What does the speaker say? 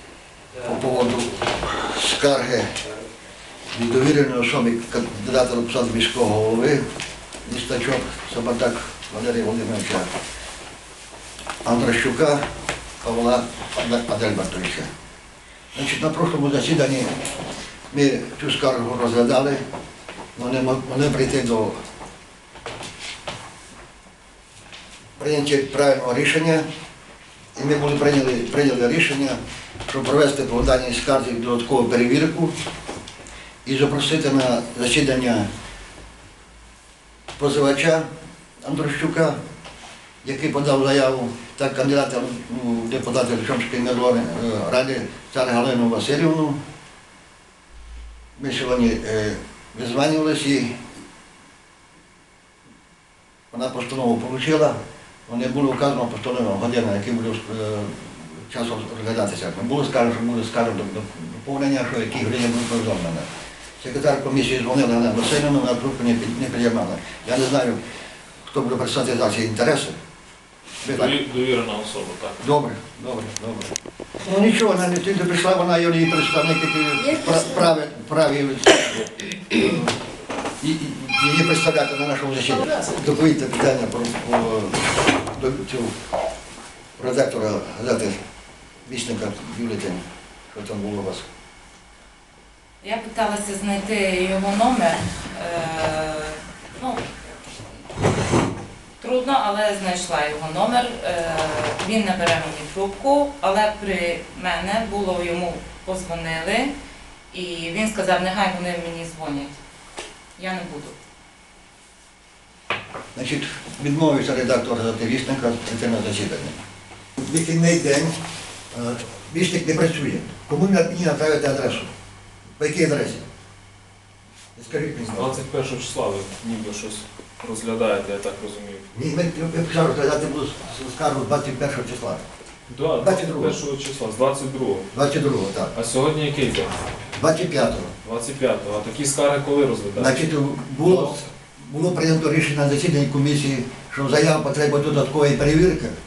по поводу скарги від довіреної особи кандидата на посаду міського голови містачок Сабатак Валерія Володимировича Андрощука Павла Адельбартовича. Значить, на прошлому засіданні ми цю скаргу розглядали, не могли прийти до прийняття правильного рішення. І ми були прийняли, прийняли рішення, щоб провести по даній скарзі додаткову перевірку і запросити на засідання позивача Андрощука, який подав заяву та кандидата у депутати Львівської міської ради цар Галину Васильівну. Ми сьогодні е, визванювалися і вона постанову отримала. Не було вказано постанова година, який буде е, час розглядатися. Не було сказано, що буде до доповнення, що які години будуть повідомлені. Секретар комісії дзвонила на Васильівну, вона трубку не, під- не підіймала. Я не знаю, хто буде представляти за ці інтереси. Ви так? Дові- Довірена особа, так. Добре, добре, добре. Ну нічого, вона не тільки прийшла, вона є її представник, який пра- праві, праві і, і, її представляти на нашому засіданні. Доповідьте питання про, про цього редактора газети вісника бюлетень, що там було у вас. Я питалася знайти його номер. Е, ну, трудно, але знайшла його номер. Е, він не бере мені трубку, але при мене було йому позвонили, і він сказав, нехай вони мені дзвонять. Я не буду. Значить, відмовився редактор прийти на засідання. Вихідний день е, вісник не працює. Кому мені направити адресу? По якій адресі? Скажіть мені. 21 числа ви ніби щось розглядаєте, я так розумію. Ні, ми я почав розглядати буду скаргу 21 числа. Да, 22. 21 числа, з 22-го. 22, так. А сьогодні який день? 25-го. 25-го. А такі скарги коли розглядаєте? Значить, було, було прийнято рішення на засіданні комісії, що заява потребує додаткової перевірки.